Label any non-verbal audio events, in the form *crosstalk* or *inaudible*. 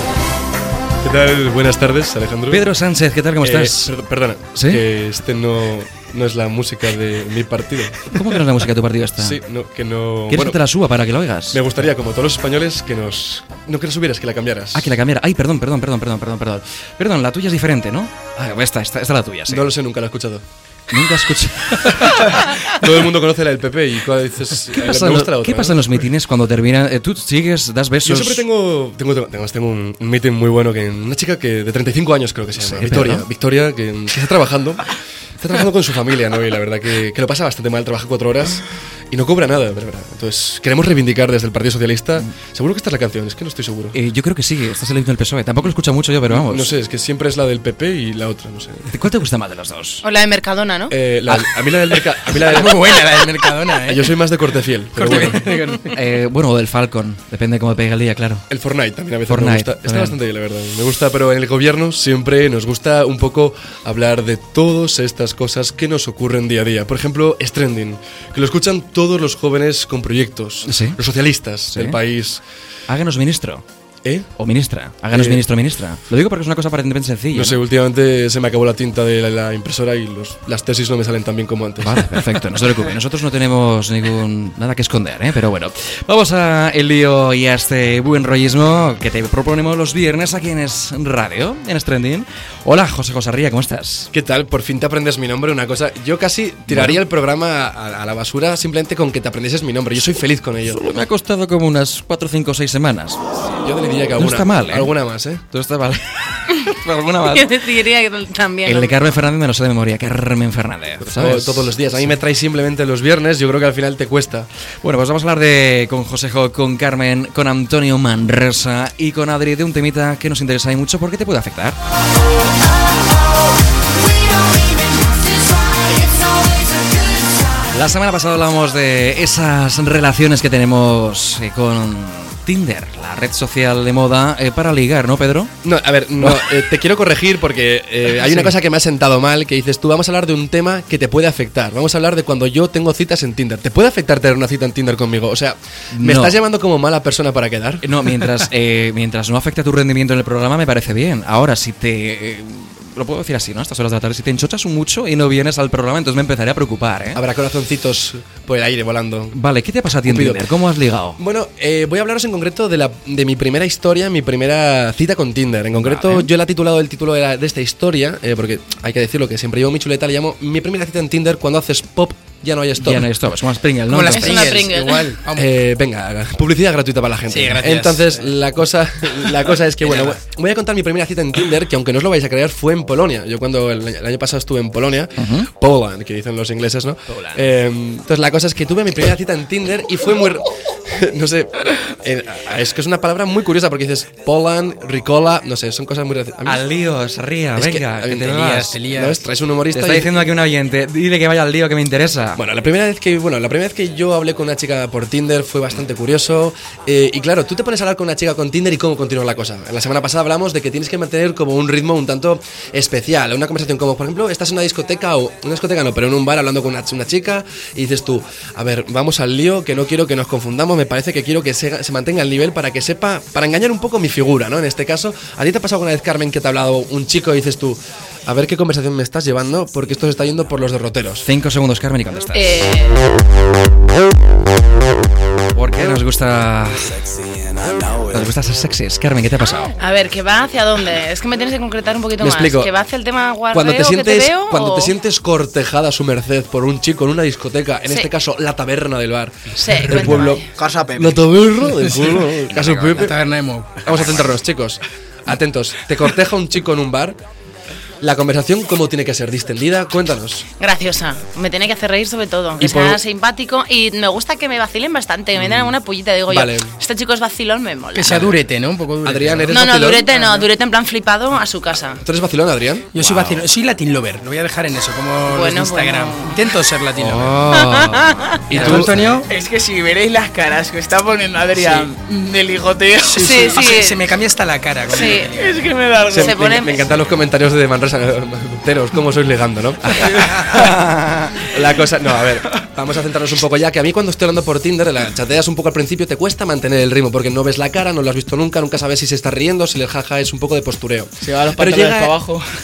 ¿Qué tal? Buenas tardes, Alejandro. Pedro Sánchez, ¿qué tal? ¿Cómo Eh, estás? per- perdona, ¿Sí? que este no, no es la música de mi partido. ¿Cómo que no es la música de tu partido esta? Sí, no, que no... Ah. ¿Quieres que bueno, te la suba para que lo oigas? Me gustaría, como todos los españoles, que nos... No que la subieras, que la cambiaras. Ah, que la cambiara. Ay, perdón, perdón, perdón, perdón, perdón, perdón. Perdón, la tuya es diferente, ¿no? Ah, esta, esta, esta es la tuya, sí. No lo sé, nunca la he escuchado. Nunca escuché. Todo el mundo conoce la del PP y cuando dices... ¿Qué "Eh, pasa, me en los- gusta la qué otra", pasa ¿no? en los mitines cuando terminan? Eh, tú sigues, das besos. Yo siempre tengo, tengo, tengo, tengo, tengo un, un meeting muy bueno que una chica que de 35 años creo que se llama, Sí, Victoria, ¿verdad? Victoria que, que está trabajando, está trabajando con su familia, ¿no? Y la verdad que, que lo pasa bastante mal, trabaja cuatro horas y no cobra nada, pero verdad. Entonces queremos reivindicar desde el Partido Socialista, Mm. seguro que esta es la canción, es que no estoy seguro. Eh, yo creo que sí, estás electo del PSOE. E. Tampoco lo escucho mucho yo, pero vamos. No sé, es que siempre es la del PP y la otra, no sé. ¿Cuál te gusta más de los dos? O la de Mercadona, ¿no? Eh, la- a mí la del mercado, a mí *laughs* Ah, la del- Ah, Eh, Muy buena ¿eh? la del *laughs* Mercadona, yo soy más de corte fiel, pero bueno. *laughs* Eh, bueno, o del Falcon. Depende de cómo te pegue el día, claro. El Fortnite también a veces Fortnite, me gusta. Está también. bastante bien, la verdad. Me gusta, pero en el gobierno siempre nos gusta un poco hablar de todas estas cosas que nos ocurren día a día. Por ejemplo, es trending, que lo escuchan todos los jóvenes con proyectos, Sí. los socialistas Sí. del país. Háganos ministro. ¿Eh? O ministra. Háganos Eh, ministro o ministra. Lo digo porque es una cosa aparentemente sencilla. No sé, últimamente se me acabó la tinta de la, la impresora y los- las tesis no me salen tan bien como antes. Vale, perfecto, no se preocupe. Nosotros no tenemos ningún nada que esconder, ¿eh? pero bueno. Vamos a el lío y a este buen rollismo que te proponemos los viernes aquí en Es Radio, en Es Trending. Hola, José José Ría, ¿cómo estás? ¿Qué tal? Por fin te aprendes mi nombre, una cosa. Yo casi tiraría el programa a, a la basura simplemente con que te aprendieses mi nombre. Yo soy feliz con ello. Me ha costado como unas 4, 5, 6 semanas. Yo te diría que No alguna, está mal, ¿eh? alguna más, ¿eh? Todo está mal. ¿Alguna más? *laughs* Yo diría que también. Eh, El ¿no? de Carmen Fernández me lo sé de memoria. Carmen Fernández, ¿sabes? Todo- todos los días. A mí me traes simplemente los viernes, yo creo que al final te cuesta. Bueno, pues vamos a hablar de con Josejo, con Carmen, con Antonio Manresa y con Adri de un temita que nos interesa y mucho porque te puede afectar. La semana pasada hablamos de esas relaciones que tenemos eh, con Tinder, la red social de moda eh, para ligar, ¿no, Pedro? No, a ver, *laughs* no, eh, te quiero corregir porque eh, hay una Sí. cosa que me ha sentado mal, que dices tú, vamos a hablar de un tema que te puede afectar. Vamos a hablar de cuando yo tengo citas en Tinder. ¿Te puede afectar tener una cita en Tinder conmigo? O sea, ¿me No. estás llamando como mala persona para quedar? Eh, No, mientras, eh, mientras no afecte a tu rendimiento en el programa, me parece bien. Ahora, si te. eh, lo puedo decir así, ¿no? A estas horas de la tarde, si te enchochas mucho y no vienes al programa, entonces me empezaré a preocupar, ¿eh? Habrá corazoncitos por el aire volando. Vale, ¿qué te pasa a ti en Cupido. Tinder? ¿Cómo has ligado? Bueno, eh, voy a hablaros en concreto de, la, de mi primera historia, mi primera cita con Tinder. En concreto, Vale. yo la he titulado el título de, la- de esta historia, eh, porque hay que decirlo que siempre llevo mi chuleta, le llamo mi primera cita en Tinder cuando haces pop, ya no hay stop. Ya no esto, es como las Pringles, ¿no? Como las Es Entonces- una Pringles, Pringles. igual. Vamos. Eh, venga, publicidad gratuita para la gente. Sí, gracias. Entonces, la cosa, la cosa es que, bueno, voy a contar mi primera cita en Tinder, que aunque no os lo vais a creer, fue en Polonia. Yo cuando el año, el año pasado estuve en Polonia, Poland, que dicen los ingleses, ¿no? Eh, entonces, la cosa es que tuve mi primera cita en Tinder y fue muy... r- *laughs* No sé, eh, es que es una palabra muy curiosa porque dices Poland, Ricola, no sé, son cosas muy... raci- a mí- Al lío, se ría, es que- venga, a mí que te lías, vas. te Te lías. ¿no ves? Traes un humorista está y- diciendo aquí un oyente, dile que vaya al lío que me interesa. bueno, la primera vez que bueno, la primera vez que yo hablé con una chica por Tinder fue bastante curioso eh, y claro, tú te pones a hablar con una chica con Tinder y cómo continúa la cosa. La semana pasada hablamos de que tienes que mantener como un ritmo un tanto especial, una conversación como por ejemplo estás en una discoteca o una discoteca no, pero en un bar hablando con una, una chica y dices tú, a ver, vamos al lío, que no quiero que nos confundamos, me parece que quiero que se, se mantenga el nivel para que sepa, para engañar un poco mi figura, ¿no? En este caso, ¿a ti te ha pasado alguna vez, Carmen, que te ha hablado un chico y dices tú, a ver qué conversación me estás llevando porque esto se está yendo por los derroteros? Cinco segundos, Carmen, y contestas. Eh, ¿Por qué nos gusta. Nos gusta ser sexys. Carmen, ¿qué te ha pasado? a ver, ¿que va hacia dónde? Es que me tienes que concretar un poquito Me más. explico. ¿Que va hacia el tema guardeo cuando te sientes, que te veo? cuando o- te sientes cortejada a su merced por un chico en una discoteca, en Sí. este caso la taberna del bar, Sí, el cuéntame. pueblo, Casa Pepe. la taberna del *laughs* pueblo, casa La Pepe. taberna de Mou. Vamos a centrarnos, chicos. Atentos. Te corteja un chico en un bar. La conversación cómo tiene que ser distendida, cuéntanos. Graciosa. Me tiene que hacer reír sobre todo. aunque Y por- Mm. sea simpático. Y me gusta que me vacilen bastante. Que me den alguna pullita. Digo Vale. yo, este chico es vacilón, me mola. Que sea durete, ¿no? Un poco durete. Adrián, ¿no? eres No, no, vacilón? durete no. Durete en plan flipado a su casa. ¿Tú eres vacilón, Adrián? Yo soy vacilón, soy Latin Lover, lo voy a dejar en eso, como los de Bueno, Instagram. bueno. Intento ser Latin Lover. Oh. ¿Y ¿Y tú, Antonio? Es que si veréis las caras que está poniendo Adrián del hijoteo, Sí, sí. Se, se me cambia hasta la cara. con Sí. *laughs* el- es que me da algo. Se me, pone- me encantan los comentarios de Manresa los anopteros, cómo sois ligando, ¿no? *laughs* la cosa, no, a ver, vamos a centrarnos un poco ya, que a mí cuando estoy hablando por Tinder, la chateas un poco al principio, te cuesta mantener el ritmo, porque no ves la cara, no lo has visto nunca, nunca sabes si se está riendo, si el jaja es un poco de postureo. Se va a los Pero pantalones llega- para abajo.